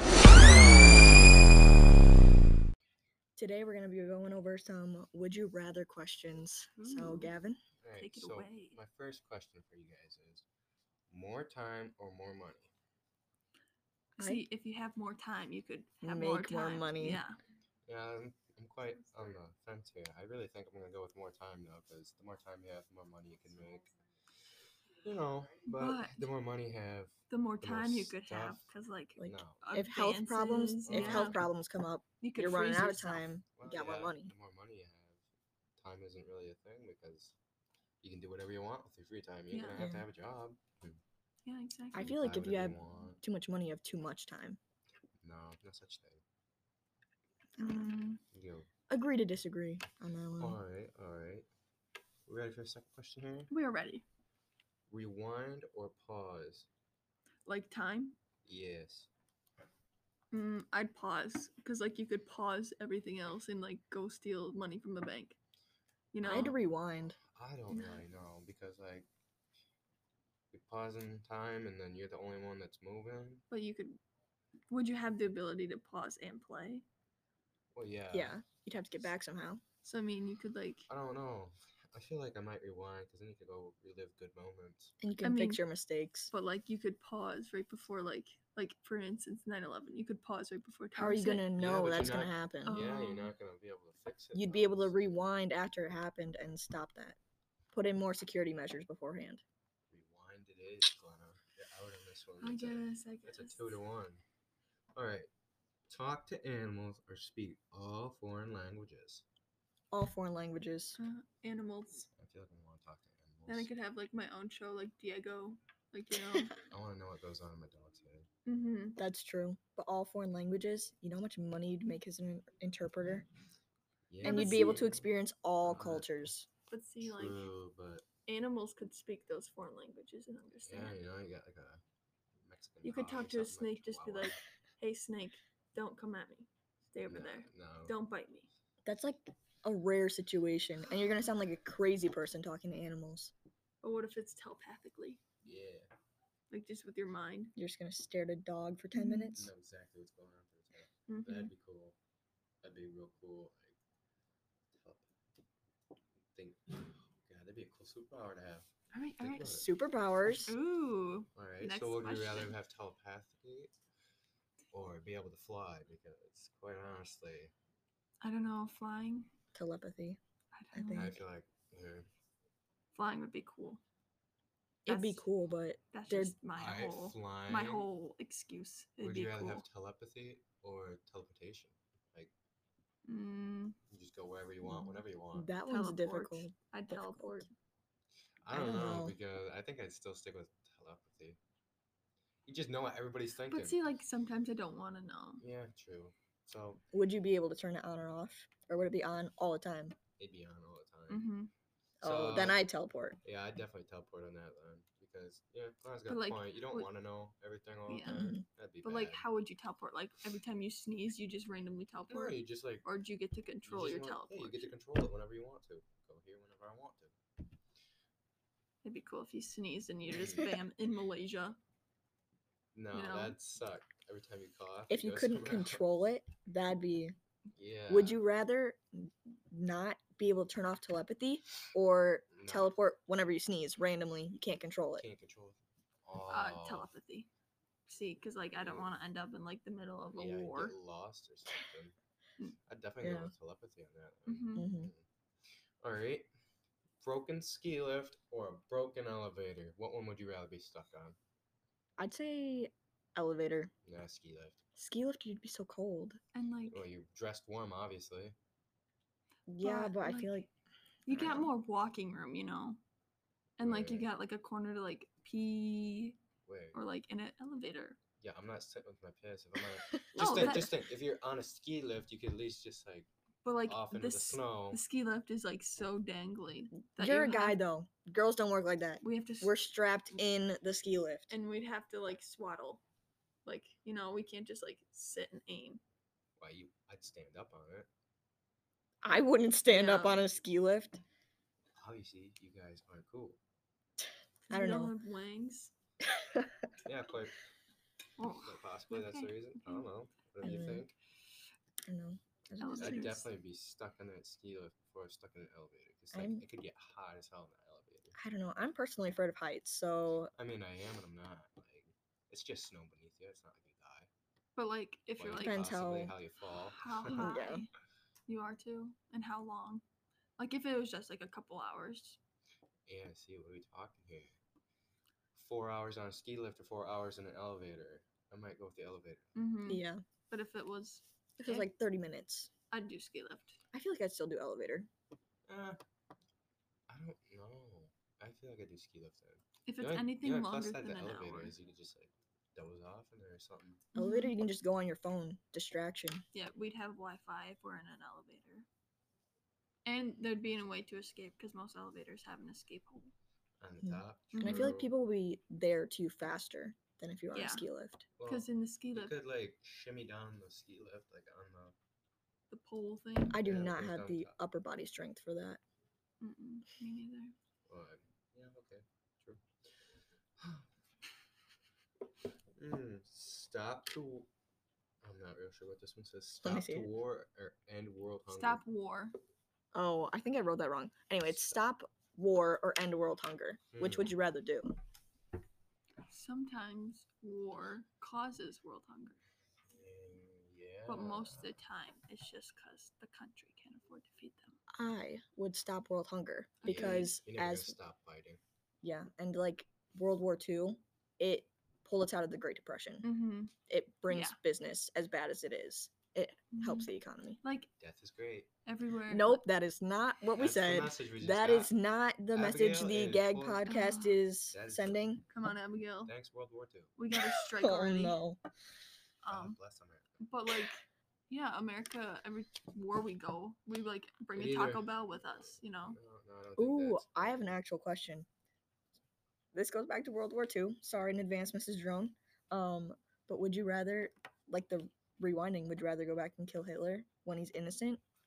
Today we're going to be going over some would you rather questions. So, Ooh. Gavin, All right, Take it so away. my first question for you guys is: more time or more money? I- See, if you have more time, you could have more Make more time. money. Yeah. Yeah, I'm, I'm quite on the fence here. I really think I'm gonna go with more time though, because the more time you have, the more money you can make. You know, but, But- the more money you have, The more The more time you could have, stuff, because like, Like, no. if health problems advances, if health yeah, problems come up, you could you're running freeze out of yourself. time, you got more yeah, money. The more money you have, time isn't really a thing because you can do whatever you want with your free time. You ain't Yeah. gonna have to Yeah. have a job. Yeah, exactly. I can feel like buy if you whatever have you want. too much money, you have too much time. No, no such thing. Mm, You. Agree to disagree on that one. All right, all right. We ready for the second question here? we are ready. Rewind or pause? Like time, Yes. mm, I'd pause because like you could pause everything else and like go steal money from the bank. You know, I had to rewind. I don't really know because like we pause in time and then you're the only one that's moving. but you could. Would you have the ability to pause and play? Well, yeah. Yeah, you'd have to get back somehow. So I mean, you could like. I don't know. I feel like I might rewind because then you could go relive good moments. And you can fix mean- your mistakes. but like you could pause right before like like for instance 9-11 you could pause right before How are you Towers hit. going to know but you're that's going to not- happen? Yeah, you're Oh. not gonna be able to fix it. You'd be able to though, so- rewind after it happened and stop that. Put in more security measures beforehand. rewind it is, Glenna. You're out on this one. i That's a, guess i guess that's a two to one. All right. Talk to animals or speak all foreign languages. All foreign languages. uh, animals I feel like I want to talk to then i animals. could have like my own show like diego like you know I want to know what goes on in my dog's head. mm-hmm. That's true. But all foreign languages, you know how much money you'd make as an in- interpreter? Yeah, And but you'd be able see- to experience all Uh, cultures. but see like True, but animals could speak those foreign languages and understand yeah, you know, you got like a Mexican. you could dog or talk to a something, snake like just be Chihuahua. like hey snake don't come at me stay over no, there No, don't bite me That's like a rare situation. And you're going to sound like a crazy person talking to animals. but what if it's telepathically Yeah, like just with your mind You're just going to stare at a dog for 10 Mhm. minutes. know exactly what's going on for the tail. Mhm. That'd be cool. That'd be real cool. Like, help. Think. God, that'd be a cool superpower to have. all right all Think right about it. Mm-hmm. Superpowers. ooh All right. Next so would you rather question. have telepathy or be able to fly? Because quite honestly, i don't know flying Telepathy. i don't I know I think. feel like yeah, flying would be cool. It'd be That's- cool, but That's There'd- just my I whole flying. my whole excuse. It'd Would be you rather cool. have telepathy or teleportation? mm, You just go wherever you want, Mm, whenever you want. that one's teleport. difficult. I'd difficult. teleport. I I don't don't know, know. because I think I'd still stick with telepathy. You just know what everybody's thinking. But see, like sometimes I don't want to know. yeah, true. So Would you be able to turn it on or off? Or would it be on all the time? it'd be on all the time. hmm oh, then So- I teleport. Yeah, I definitely teleport on that line because yeah, Lana's got But, a like, point. You don't would- want to know everything all Yeah. the time. That'd be But bad. like, how would you teleport? Like every time you sneeze, you just randomly No, teleport, you just like or do you get to you control just your want- teleport? Yeah, you get to control it whenever you want to. Go here whenever I want to. It'd be cool if you sneezed and you just bam in Malaysia. No, You know? that'd suck. Every time you cough. If you go couldn't somewhere else. control it, that'd be Yeah. Would you rather n- not be able to turn off telepathy or No. teleport whenever you sneeze randomly? You can't control it. Can't control. Oh, Uh, telepathy. See, because like I don't want to end up in like the middle of a yeah, you war. get lost or something. Mm. I'd definitely Yeah. go with telepathy on that. one. Hmm. Mhm. Mhm. All right. Broken ski lift or a broken elevator? What one would you rather be stuck on? I'd say elevator. Nah, ski lift. Ski lift, you'd be so cold. And like, Well, you're dressed warm, obviously. Yeah, But, but I feel like you I don't got know. more walking room, you know, and like you Right. got like a corner to like pee Wait. or like in an elevator. Yeah, I'm not sitting with my piss. If I'm on a- No, just think, that- just think. If you're on a ski lift, you could at least just like, But like off into this, the the, snow. ski lift is like so dangly. that you're a you guy have- though. Girls don't work like that. We have to, s- We're strapped in the ski lift. and we'd have to like swaddle, like you know, we can't just like sit and aim. Why you? I'd stand up on it. I wouldn't stand up Yeah. Oh, on a ski lift. Obviously, you guys aren't cool. I don't you know. Have wangs. Yeah, quite, Oh, quite possibly that's the Okay. reason. I don't know. What do you Mm. think? I don't know. I don't That was know. That's I'd nice. definitely be stuck in that ski lift before stuck in an elevator because like, I'm- it could get hot as hell in that elevator. I don't know. I'm personally afraid of heights, so I mean, I am, and I'm not. Like, it's just snow beneath you. It's not like you die. but like if you're Like, like Depends possibly how- how you fall. how high Yeah. you are too, and how long. Like if it was just like a couple hours, yeah, see what are we talking here? Four hours on a ski lift or four hours in an elevator. I might go with the elevator. mm-hmm. yeah. but if it was, If it was Okay. like 30 minutes, I'd do ski lift. I feel like I'd still do elevator. Uh, I don't know. I feel like I do ski lift then. If The it's only- the anything only plus longer side than to an hour, is you could just like doze off in there or something. Elevator, Mhm. you can just go on your phone. Distraction. Yeah, we'd have Wi-Fi if we're in an elevator, and there'd be a way to escape because most elevators have an escape hole. On the Mm. top. And And I feel like True. people will be there to you faster than if you're on Yeah. a ski lift. Well, Because in the ski You lift, could like shimmy down the ski lift, like on the. the pole thing. I do Yeah, not goes have down the top. upper body strength for that. Mm-mm, me neither. Well, I- yeah, okay, true. mm, stop to. I'm not real sure what this one says. Let me Stop see to it. war or end world hunger. Stop war. Oh, I think I wrote that wrong. Anyway, it's stop war or end world hunger. Which Hmm. would you rather do? Sometimes war causes world hunger, Mm, yeah. but most of the time it's just because the country can't afford to feed them. I would stop world hunger Okay. because You're never gonna as stop fighting. yeah, and like World War II, it pulled us out of the Great Depression. Mm-hmm. It brings Yeah. business as bad as it is. It helps the economy. Mm-hmm. Like Death is great. everywhere. Nope, that is not what we That's the said. message we just That got. is not the message Abigail the is gag full- podcast is Ah. That is the- sending. Come on, Abigail. Thanks, World War Two. We got a strike Oh already. no. Um, God bless America. but like, yeah, America. Every war we go, we like bring Me a Taco either. Bell with us. You know. No, no, I don't think Ooh, that's I good. have an actual question. This goes back to World War II. Sorry in advance, Mrs. Drone. Um, but would you rather, like the rewinding, would you rather go back and kill Hitler when he's innocent,